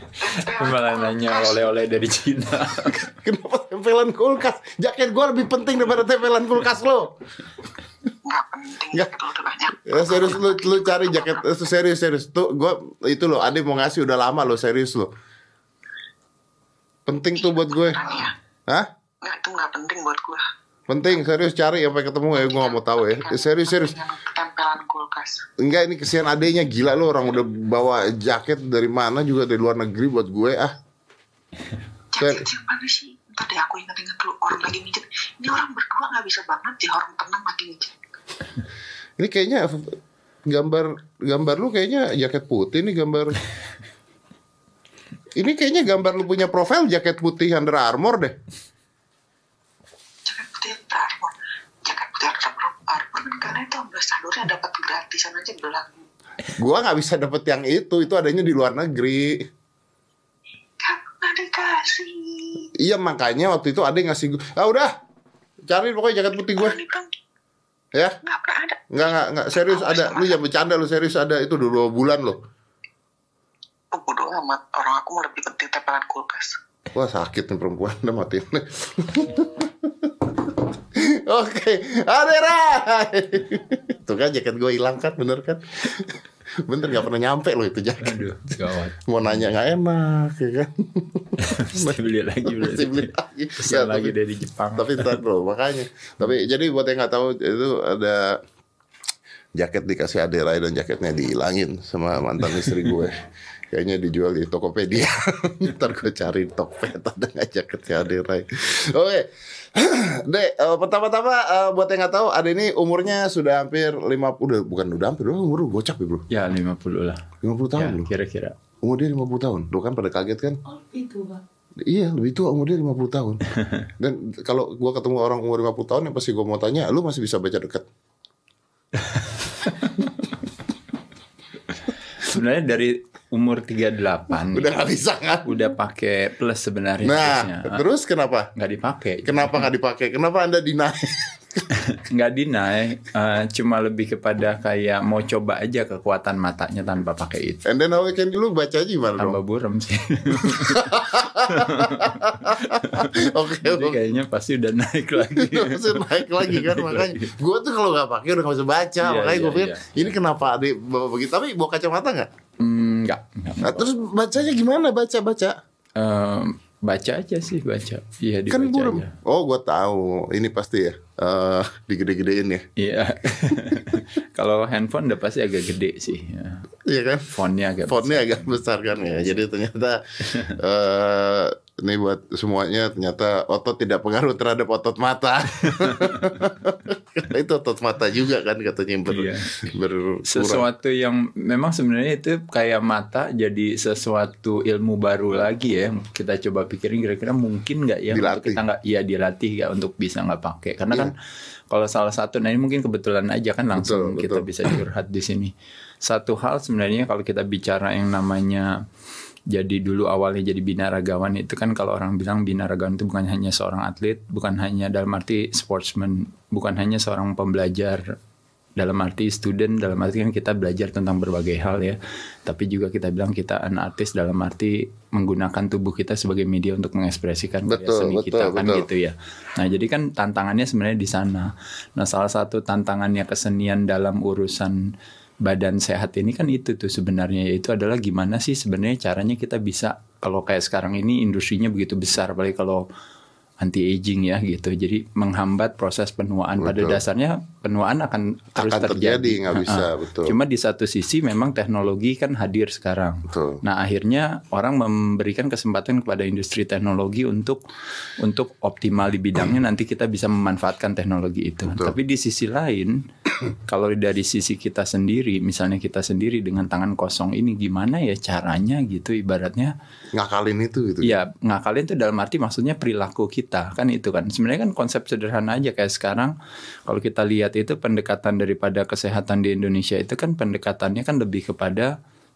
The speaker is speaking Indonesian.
Malah nanya oleh-oleh dari Cina. kenapa tempelan kulkas? Jaket gue lebih penting daripada tempelan kulkas lo. Nggak penting, udah banyak. Ya, serius lu, lu cari jaket eh, serius serius tuh gue itu lo Ade mau ngasih udah lama lo serius lo. Penting tuh buat gue. Ya? Hah? Nggak, itu nggak penting buat gua. Penting serius cari sampai ketemu ya gue gak mau tahu ya. Eh, Serius serius. Tempelan kulkas. Enggak ini kesian adenya gila lo orang udah bawa jaket dari mana juga dari luar negeri buat gue ah. Jaket yang mana sih? Ntar deh aku ingat-ingat dulu orang lagi mijet. Ini orang berdua nggak bisa banget ya orang tenang lagi mijet. Ini kayaknya gambar gambar lu kayaknya jaket putih nih gambar. Ini kayaknya gambar lu punya profil jaket putih Under Armour deh. Putih Armor jaket putih Armor kan karena itu ambasadornya dapat gratisan aja belang Gua nggak bisa dapet yang itu, itu adanya di luar negeri. kan dikasih. Iya makanya waktu itu ada yang ngasih gue. Ah udah, cari pokoknya jaket putih kan Ya, nggak pernah ada. Nggak nggak nggak. Serius ada. Lu jangan bercanda lu. Serius ada. Itu udah dua bulan loh. oh bodoh amat. Orang aku mau lebih penting tempelan kulkas. Wah sakit nih perempuan. Udah matiin. Oke, ada Rai. Tuh kan jaket gue hilang kan, bener kan? Bener nggak pernah nyampe loh itu jaket. Aduh, gawat. Mau nanya nggak enak, ya kan? Mesti beli lagi berarti. Mesti beli lagi. Pesan Ya, lagi tapi- dari Jepang. Tapi ntar bro, makanya. Tapi jadi buat yang nggak tahu itu ada jaket dikasih Ade Rai dan jaketnya dihilangin sama mantan istri gue. Kayaknya dijual di Tokopedia. Ntar gue cari Tokped ada nggak jaketnya Ade Rai. Oke. Dek, eh, pertama-tama eh, buat yang nggak tahu, Ade ini umurnya sudah hampir 50 udah bukan udah hampir, udah umur gocap ya, Bro. Ya 50 lah. 50 tahun Ya, loh. kira-kira. Umur dia 50 tahun. Lu kan pada kaget kan? oh itu bang Iya, lebih tua umur dia 50 tahun. Dan kalau gua ketemu orang umur 50 tahun yang pasti gua mau tanya, lu masih bisa baca dekat? Sebenarnya dari umur 38 Udah gak bisa kan? udah pakai plus sebenarnya Nah, plusnya. Ah, terus kenapa? nggak dipakai. Kenapa nggak dipakai? Kenapa anda deny? nggak deny, eh, cuma lebih kepada kayak mau coba aja kekuatan matanya tanpa pakai itu. And then how can lu baca aja gimana Tambah dong? buram sih. Oke, Jadi oke. kayaknya pasti udah naik lagi. Terus naik lagi kan makanya gue tuh kalau nggak pakai udah nggak bisa baca Iya, makanya gue iya, pikir iya. ini kenapa adik bawa begitu tapi bawa kacamata nggak Enggak, enggak. nah, terus bacanya gimana baca baca Eh, baca aja sih baca. Iya dibaca kan burung aja. oh gue tahu ini pasti ya eh digede-gedein ya Iya. Kalau handphone udah pasti agak gede sih. Ya. iya kan Fontnya agak fontnya agak besar kan ya jadi ternyata eh ini buat semuanya ternyata otot tidak pengaruh terhadap otot mata Karena itu otot mata juga kan katanya ber, Iya. berkurang sesuatu yang memang sebenarnya itu kayak mata jadi sesuatu ilmu baru lagi ya kita coba pikirin kira-kira mungkin nggak ya untuk Dilatih. kita nggak iya dilatih nggak untuk bisa nggak pakai karena Iya. kan kalau salah satu nah ini mungkin kebetulan aja kan langsung Betul, kita betul. bisa curhat di sini satu hal sebenarnya kalau kita bicara yang namanya jadi dulu awalnya jadi binaragawan itu kan kalau orang bilang binaragawan itu bukan hanya seorang atlet, bukan hanya dalam arti sportsman, bukan hanya seorang pembelajar dalam arti student, dalam arti kan kita belajar tentang berbagai hal ya. Tapi juga kita bilang kita an artis dalam arti menggunakan tubuh kita sebagai media untuk mengekspresikan karya Betul, seni betul, kita kan betul. gitu ya. Nah, jadi kan tantangannya sebenarnya di sana. Nah, salah satu tantangannya kesenian dalam urusan badan sehat ini kan itu tuh sebenarnya yaitu adalah gimana sih sebenarnya caranya kita bisa kalau kayak sekarang ini industrinya begitu besar apalagi kalau anti aging ya gitu jadi menghambat proses penuaan pada Betul. dasarnya penuaan akan terus Akan terjadi, nggak bisa, Ha-ha. betul. cuma di satu sisi memang teknologi kan hadir sekarang Betul. Nah akhirnya orang memberikan kesempatan kepada industri teknologi untuk untuk optimal di bidangnya nanti kita bisa memanfaatkan teknologi itu. Betul. Tapi di sisi lain kalau dari sisi kita sendiri, misalnya kita sendiri dengan tangan kosong ini gimana ya caranya gitu ibaratnya ngakalin itu gitu Ya ngakalin itu dalam arti maksudnya perilaku kita kan itu kan sebenarnya kan konsep sederhana aja kayak sekarang kalau kita lihat itu pendekatan daripada kesehatan di Indonesia itu kan pendekatannya kan lebih kepada